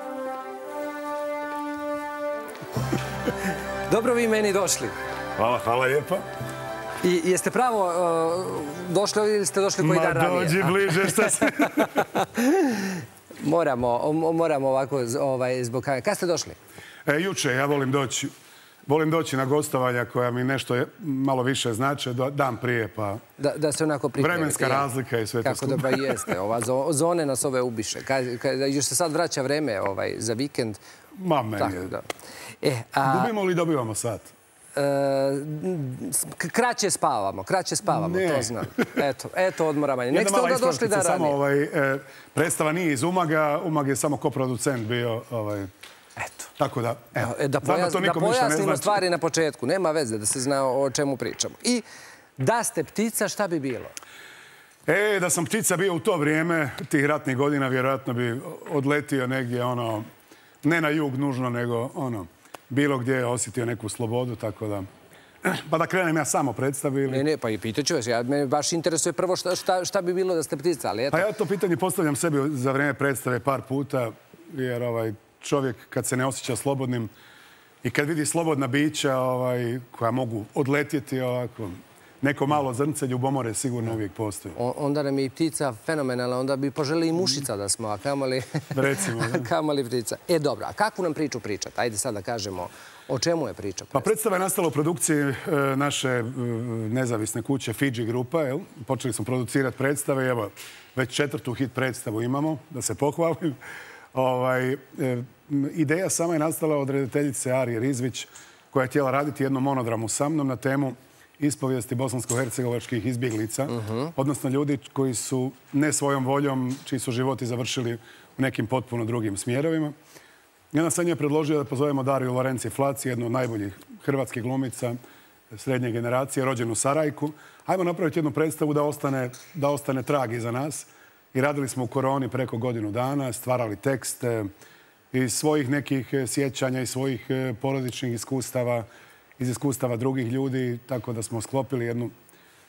Dobro vi meni došli. Hvala, hvala lijepa. I jeste pravo uh, došli ili ste došli koji dan ranije? Ma dođi bliže šta se... Moramo, moramo ovako ovaj, zbog kada. Kada ste došli? E, juče, ja volim doći. Volim doći na gostovanja koja mi nešto malo više znače, dan prije, pa... Da, da se onako pripremite. Vremenska razlika i sve to Kako da ba jeste. Ova zone nas ove ubiše. Još se sad vraća vreme ovaj, za vikend. Ma, meni je. Da. E, a... Gubimo li dobivamo sad? E, kraće spavamo, kraće spavamo, to znam. Eto, eto odmoravanje. Nek ste onda došli da ranije. Ovaj, e, predstava nije iz Umaga, Umag je samo koproducent bio. Ovaj, eto. Tako da, evo. E, da, pojas, da pojasnimo znači. stvari na početku. Nema veze da se zna o čemu pričamo. I da ste ptica, šta bi bilo? E, da sam ptica bio u to vrijeme, tih ratnih godina, vjerojatno bi odletio negdje, ono, ne na jug nužno, nego, ono, bilo gdje je osjetio neku slobodu, tako da... Pa da krenem ja samo predstavili. Ne, ne, pa i pitaću vas. Ja, me baš interesuje prvo šta, šta, šta bi bilo da ste ptica, ali eto... Pa ja to pitanje postavljam sebi za vrijeme predstave par puta, jer ovaj, čovjek kad se ne osjeća slobodnim i kad vidi slobodna bića ovaj, koja mogu odletjeti ovako, neko malo zrnce ljubomore sigurno uvijek postoji. onda nam je i ptica fenomenalna, onda bi poželi i mušica da smo, a kamali, Recimo, kamali ptica. E, dobro, a kakvu nam priču pričate? Ajde sad da kažemo o čemu je priča. Pa predstava je nastala u produkciji e, naše e, nezavisne kuće Fiji Grupa. Jel? Počeli smo producirati predstave. Evo, već četvrtu hit predstavu imamo, da se pohvalim. Ovaj, e, ideja sama je nastala od rediteljice Arije Rizvić, koja je htjela raditi jednu monodramu sa mnom na temu ispovijesti bosansko-hercegovačkih izbjeglica, odnosno ljudi koji su ne svojom voljom, čiji su životi završili u nekim potpuno drugim smjerovima. Jedna sam je predložio da pozovemo Dariju Lorenci Flaci, jednu od najboljih hrvatskih glumica srednje generacije, rođenu Sarajku. Hajmo napraviti jednu predstavu da ostane, da ostane trag iza nas. I radili smo u koroni preko godinu dana, stvarali tekst iz svojih nekih sjećanja i svojih eh, porodičnih iskustava iz iskustava drugih ljudi, tako da smo sklopili jednu,